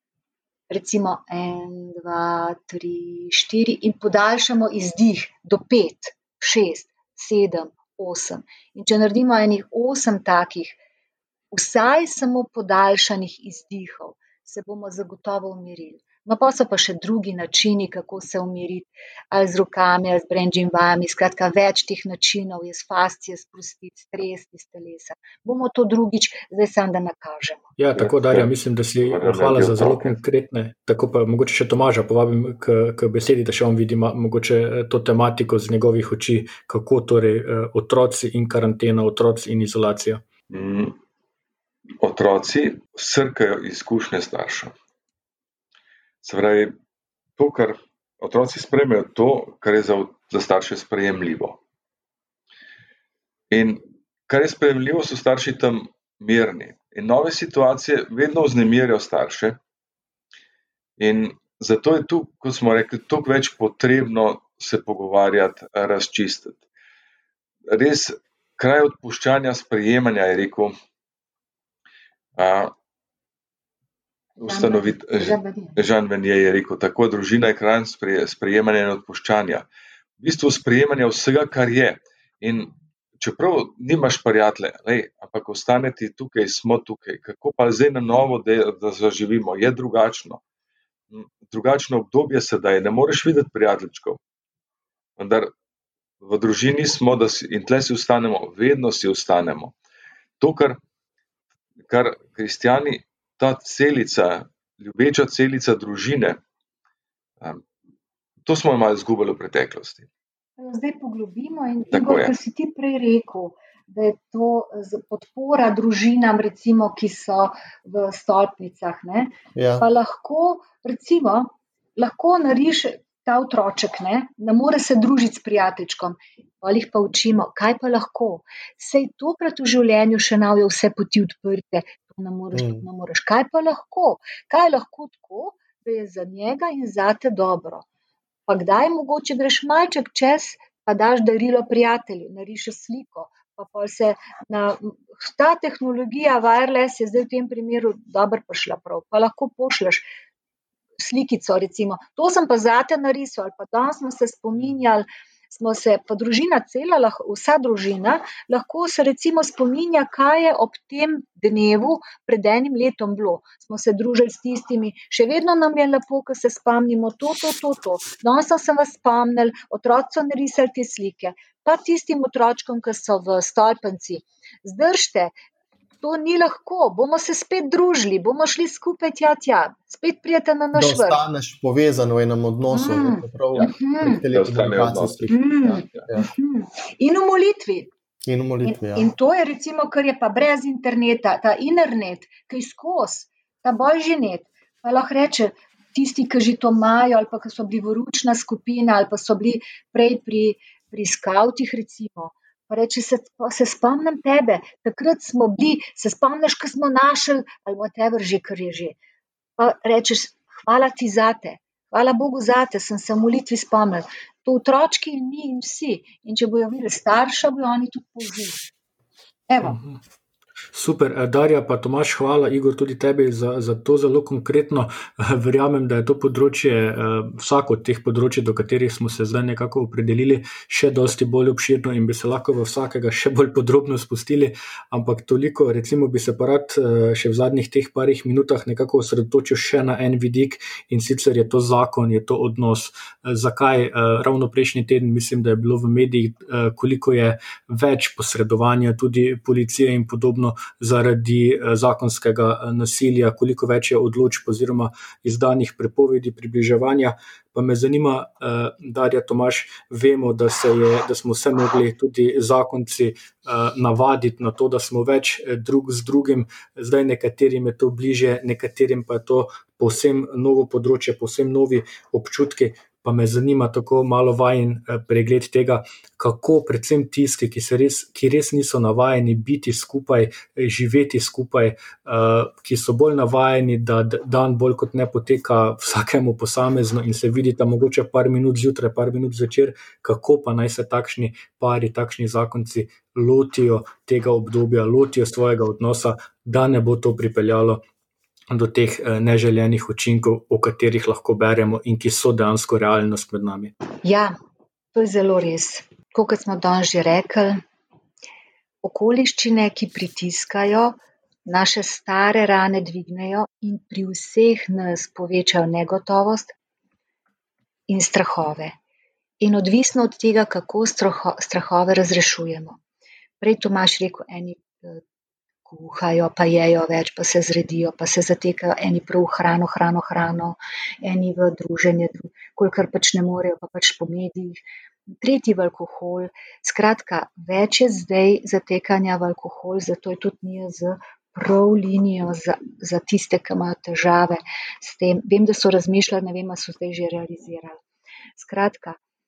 recimo en, dva, tri, štiri, in podaljšamo izdih do pet, šest, sedem, osem. In če naredimo enih osem takih, vsaj samo podaljšanih izdihov, se bomo zagotovo umirili. No, pa so pa še drugi načini, kako se umiriti, ali z rokami, ali z brendžim vami. Skratka, več teh načinov je s fascije sprostiti, stresti iz telesa. Bomo to drugič, zdaj sem, da nakažemo. Ja, tako, Darja, mislim, da si hvala za zelo konkretne. Tako pa mogoče še Tomaža povabim k, k besedi, da še on vidi mogoče to tematiko z njegovih oči, kako torej otroci in karantena, otroci in izolacija. Mm, otroci srkajo izkušnje staršev. Se pravi, to, kar otroci sprejmejo, to, kar je za, za starše sprejemljivo. In kar je sprejemljivo, so starši tam mirni. In nove situacije vedno vznemirjajo starše. In zato je tu, kot smo rekli, toliko več potrebno se pogovarjati, razčistiti. Res, kraj odpuščanja, sprejemanja, je rekel. Ustanoviti. Žan Venje je rekel: tako družina je kraj sprejemanja in odpuščanja. V bistvu sprejemanja vsega, kar je. In čeprav nimaš prijatelja, ampak ostaneti tukaj, smo tukaj, kako pa zdaj na novo, da, da zaživimo, je drugačno. Drugačno obdobje sedaj, ne moreš videti prijateljčkov. Vendar v družini smo, da si, in tle si ostanemo, vedno si ostanemo. To, kar, kar kristijani ta celica, ljubeča celica družine, to smo malo izgubili v preteklosti. Zdaj poglobimo in tako, kot si ti prej rekel, da je to podpora družinam, recimo, ki so v stolpnicah. Ja. Pa lahko, recimo, lahko nariše ta otroček, ne, ne more se družiti s prijateljčkom, ali jih pa učimo, kaj pa lahko. Sej tokrat v življenju še nav je vse poti odprte, ne moreš, mm. ne moreš. Kaj pa lahko? Kaj lahko tako, da je za njega in za te dobro? Pa kdaj mogoče greš malček čez, pa daš darilo prijatelju, narišeš sliko. Pa pa se na ta tehnologija, wireless, je zdaj v tem primeru dobro prišla prav. Pa lahko pošleš slikico, recimo, to sem pa zate narisal, ali pa danes smo se spominjali smo se, pa družina cela, vsa družina, lahko se recimo spominja, kaj je ob tem dnevu pred enim letom bilo. Smo se družili s tistimi, še vedno nam je lepo, ko se spomnimo to, to, to, to. Danes sem vas spomnil, otroci so narisali te slike, pa tistim otročkom, ki so v stolpenci. Zdržite, to ni lahko, bomo se spet družili, bomo šli skupaj tja, tja. spet prijete na naš vrh. Da ostaneš povezan v enem odnosu, Mm. prav Mhm. prek telekomunikacijskih. Mm. Ja, ja. Mhm. In v molitvi. In v molitvi, ja. In to je recimo, kar je pa brez interneta, ta internet, ki je skozi, ta božji net. Pa lahko reče, tisti, ki že to imajo, ali pa so bili vročna skupina, ali pa so bili prej pri, pri skavtih, recimo. Pa reče, se, se spomnim tebe, takrat smo bili, se spomniš, ko smo našli, ali whatever že, kar je že. Pa rečeš, hvala ti zate, hvala Bogu zate, sem se v molitvi spomnil. To otročki in mi in vsi. In če bojo videli starša, bojo oni tudi povzeli. Evo. Super, eh, Darja, pa Tomaš, hvala, Igor, tudi tebi za, za to zelo konkretno. Verjamem, da je to področje, eh, vsako od teh področji, do katerih smo se zdaj nekako opredelili, še dosti bolj obširno in bi se lahko v vsakega še bolj podrobno spustili. Ampak toliko, recimo, bi se pa rad še v zadnjih teh parih minutah nekako osredotočil še na en vidik in sicer je to zakon, je to odnos. Zakaj? Ravno prejšnji teden mislim, da je bilo v medijih, koliko je več posredovanja tudi policije in podobno zaradi eh, zakonskega eh, nasilja, koliko več je odločb oziroma izdanih prepovedi približevanja. Pa me zanima, eh, Darja Tomaš, vemo, da, je, da smo se mogli tudi zakonci navaditi na to, da smo več drug z drugim, zdaj nekaterim je to bliže, nekaterim pa je to povsem novo področje, povsem novi občutki pa me zanima tako malo vajen eh, pregled tega, kako predvsem tisti, ki, res, ki res niso navajeni biti skupaj, eh, živeti skupaj, eh, ki so bolj navajeni, da dan bolj kot ne poteka vsakemu posamezno in se vidita mogoče par minut zjutraj, par minut zvečer, kako pa naj se takšni pari, takšni zakonci lotijo tega obdobja, lotijo svojega odnosa, da ne bo to pripeljalo do teh eh, neželenih učinkov, o katerih lahko beremo in ki so dejansko realnost med nami. Ja, to je zelo res. Kot smo danes že rekli, okoliščine, ki pritiskajo, naše stare rane dvignejo in pri vseh nas povečajo negotovost in strahove. In odvisno od tega, kako strahove razrešujemo. Prej Tomaš rekel, eni eh, kuhajo, pa jejo več, pa se zredijo, pa se zatekajo eni prav v hrano, hrano, hrano, eni v druženje, kolikor pač ne morejo, pa pač po medijih. Tretji v alkohol. Skratka, več je zdaj zatekanja v alkohol, zato je tudi mi z prav linijo za, za tiste, ki imajo težave s tem. Vem, da so razmišljali, ne vem, ali so zdaj že realizirali. Skratka,